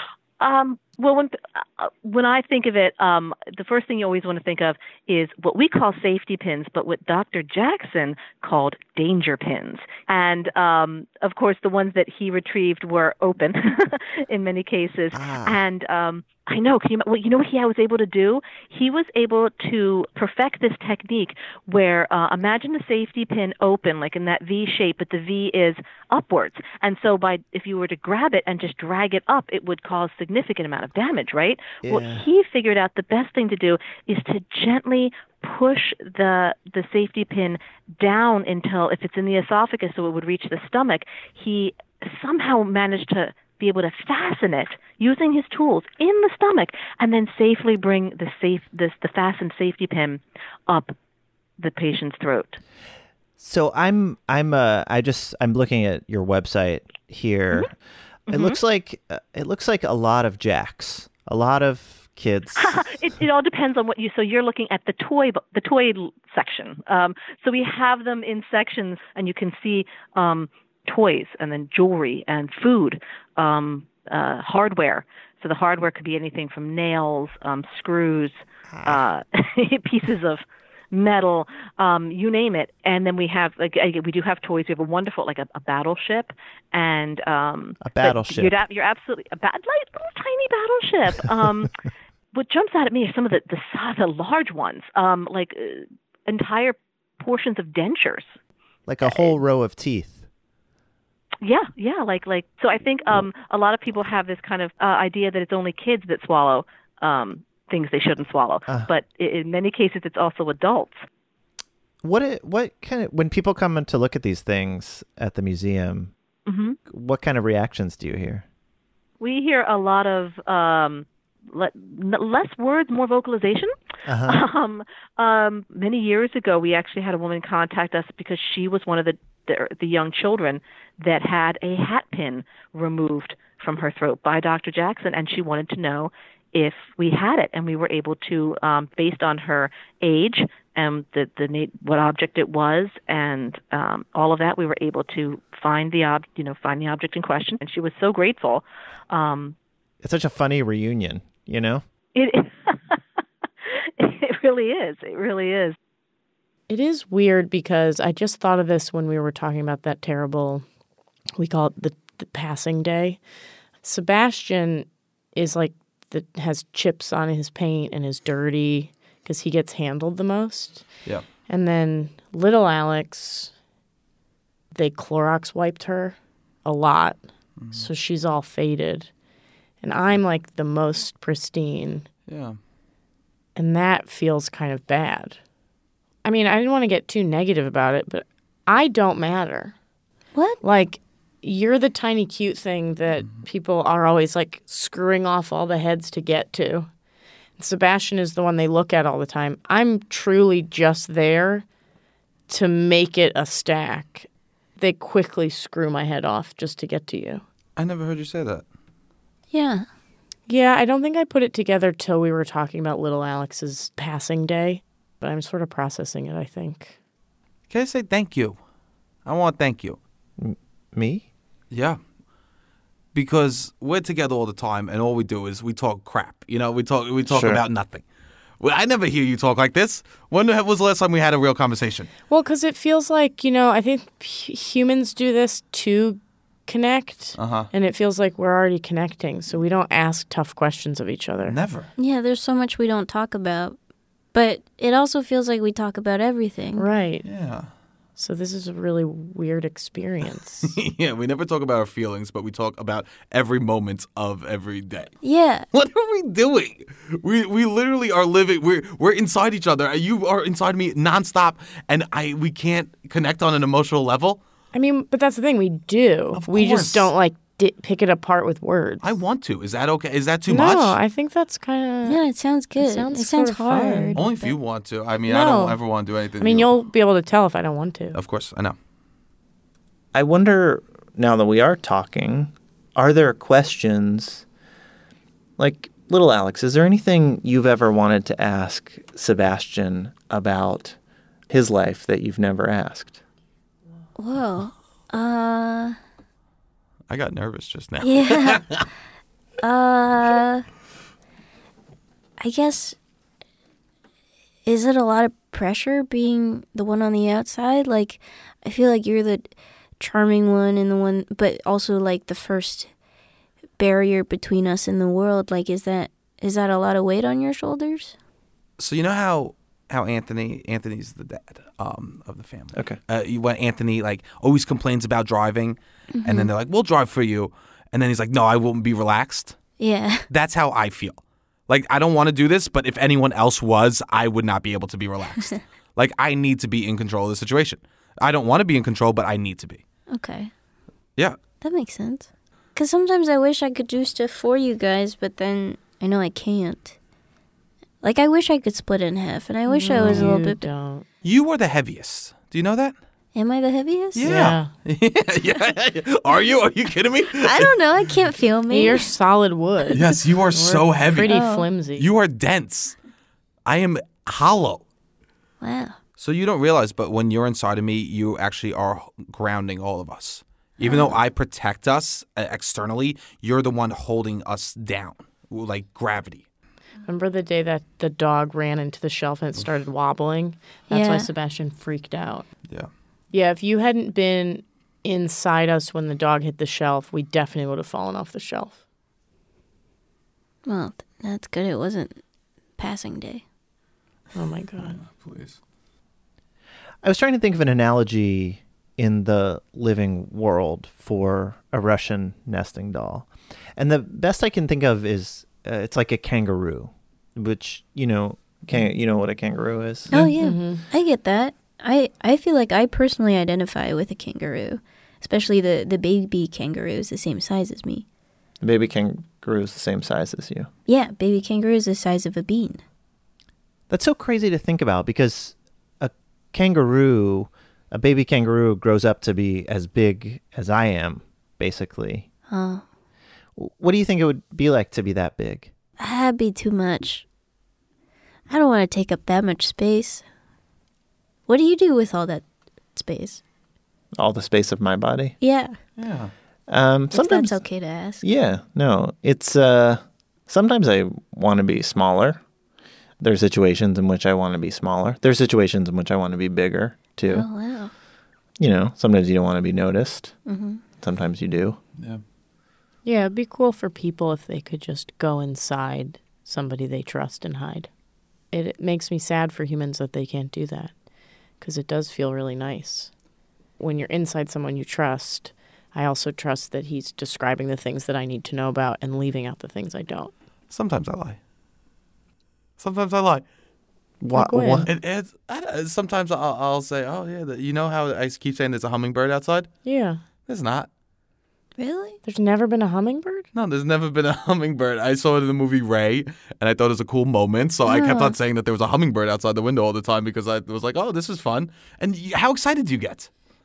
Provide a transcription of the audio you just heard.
Um, well, when uh, when I think of it, um, the first thing you always want to think of is what we call safety pins, but what Dr. Jackson called danger pins. And um, of course, the ones that he retrieved were open in many cases. And um, I know, can you, well, you know what he was able to do? He was able to perfect this technique where uh, imagine the safety pin open, like in that V shape, but the V is upwards. And so, by if you were to grab it and just drag it up, it would cause significant amount of damage, right? Well, Yeah. he figured out the best thing to do is to gently push the the safety pin down until if it's in the esophagus so it would reach the stomach he somehow managed to be able to fasten it using his tools in the stomach and then safely bring the safe this the fastened safety pin up the patient's throat So I'm I'm uh I just I'm looking at your website here. It looks like uh, it looks like a lot of jacks, a lot of kids. it, it all depends on what you. So you're looking at the toy, bo- the toy l- section. Um, so we have them in sections, and you can see um, toys, and then jewelry, and food, um, uh, hardware. So the hardware could be anything from nails, um, screws, uh, pieces of metal, um, you name it. And then we have like uh, we do have toys. We have a wonderful like a, a battleship and um, A but battleship. You're, ab- you're absolutely a bad light little tiny battleship. Um, what jumps out at me are some of the the, si- the large ones, um, like uh, entire portions of dentures. like a whole row of teeth. Yeah, yeah, like like so I think um a lot of people have this kind of uh, idea that it's only kids that swallow um things they shouldn't swallow, Uh. but i in many cases it's also adults. What it, what kind of when people come in to look at these things at the museum, Mhm. what kind of reactions do you hear? We hear a lot of um le- n- less words, more vocalization. Uh-huh. Um, um, many years ago, we actually had a woman contact us because she was one of the, the the young children that had a hat pin removed from her throat by Dr. Jackson, and she wanted to know if we had it, and we were able to, um, based on her age and the the na- what object it was, and um, all of that, we were able to find the ob- you know find the object in question, and she was so grateful. Um, It's such a funny reunion, you know? it it really is. It really is. It is weird because I just thought of this when we were talking about that terrible, we call it the, the passing day. Sebastian is like, the, has chips on his paint and is dirty because he gets handled the most. Yeah. And then little Alex, they Clorox wiped her a lot. So she's all faded. And I'm like the most pristine. Yeah. And that feels kind of bad. I mean, I didn't want to get too negative about it, but I don't matter. What? Like, you're the tiny cute thing that people are always like screwing off all the heads to get to. Sebastian is the one they look at all the time. I'm truly just there to make it a stack. They quickly screw my head off just to get to you. I never heard you say that. Yeah. Yeah, I don't think I put it together till we were talking about little Alex's passing day, but I'm sort of processing it, I think. Can I say thank you? I want thank you. Me? Yeah. Because we're together all the time and all we do is we talk crap. You know, we talk we talk Sure. about nothing. Well, I never hear you talk like this. When the- was the last time we had a real conversation? Well, because it feels like, you know, I think hu- humans do this to connect, Uh-huh. and it feels like we're already connecting, so we don't ask tough questions of each other. Never. Yeah, there's so much we don't talk about. But it also feels like we talk about everything. Right. Yeah. So this is a really weird experience. yeah, we never talk about our feelings, but we talk about every moment of every day. Yeah. What are we doing? We we literally are living. We're we're inside each other. You are inside me nonstop, and I we can't connect on an emotional level. I mean, but that's the thing we do. Of we course. just don't like di- pick it apart with words. I want to. Is that okay? Is that too no, much? I think that's kind of. Yeah, it sounds good. It sounds sounds, sorta fun. hard. Only if you want to. I mean, I No. don't ever want to do anything. I mean, you- you'll be able to tell if I don't want to. Of course, I know. I wonder now that we are talking, are there questions like little Alex, is there anything you've ever wanted to ask Sebastian about his life that you've never asked? Whoa. Uh I got nervous just now. yeah. Uh, I guess. Is it a lot of pressure being the one on the outside? Like, I feel like you're the charming one and the one, but also like the first barrier between us and the world. Like, is that is that a lot of weight on your shoulders? So you know how how Anthony Anthony's the dad um, of the family. Okay. Uh, you- when Anthony like always complains about driving, and then they're like, "We'll drive for you," and then he's like, "No, I won't be relaxed." Yeah. That's how I feel. Like I don't want to do this, but if anyone else was, I would not be able to be relaxed. like I need to be in control of the situation. I don't want to be in control, but I need to be. Okay. Yeah. That makes sense. Because sometimes I wish I could do stuff for you guys, but then I know I can't. Like, I wish I could split it in half, and I wish I was a little You bit. don't. You were the heaviest. Do you know that? Am I the heaviest? Yeah. yeah. Are you? Are you kidding me? I don't know. I can't feel me. Oh. You're solid wood. Yes, you are so heavy. Pretty flimsy. You are dense. I am hollow. Wow. So you don't realize, but when you're inside of me, you actually are grounding all of us. Even though I protect us uh, externally, you're the one holding us down, like gravity. Remember the day that the dog ran into the shelf and it started wobbling? That's why Yeah. Sebastian freaked out. Yeah. Yeah, if you hadn't been inside us when the dog hit the shelf, we definitely would have fallen off the shelf. Well, th- that's good. It wasn't passing day. Oh my god. Please. I was trying to think of an analogy in the living world for a Russian nesting doll. And the best I can think of is uh, it's like a kangaroo, which, you know, can, you know what a kangaroo is? Oh, yeah. I get that. I, I feel like I personally identify with a kangaroo, especially the, the baby kangaroo is the same size as me. The baby kangaroo is the same size as you. Yeah, baby kangaroo is the size of a bean. That's so crazy to think about because a kangaroo, a baby kangaroo grows up to be as big as I am, basically. Oh, What do you think it would be like to be that big? that'd be too much. I don't want to take up that much space. What do you do with all that space? All the space of my body? Yeah, Yeah. Um, if sometimes that's okay to ask. Yeah, no, it's uh sometimes I want to be smaller. There's situations in which I want to be smaller. There's situations in which I want to be bigger too. Oh wow. You know, sometimes you don't want to be noticed. Sometimes you do. Yeah. Yeah, it'd be cool for people if they could just go inside somebody they trust and hide. It, it makes me sad for humans that they can't do that because it does feel really nice. When you're inside someone you trust, I also trust that he's describing the things that I need to know about and leaving out the things I don't. Sometimes I lie. Sometimes I lie. Wha- Like when? wha- It, it's, I, don't- sometimes I'll, I'll say, "Oh yeah," the, you know how I keep saying there's a hummingbird outside? Yeah. There's not. Really? There's never been a hummingbird? No, there's never been a hummingbird. I saw it in the movie Ray, and I thought it was a cool moment, so I kept on saying that there was a hummingbird outside the window all the time because I was like, "Oh, this is fun." And y- how excited do you get?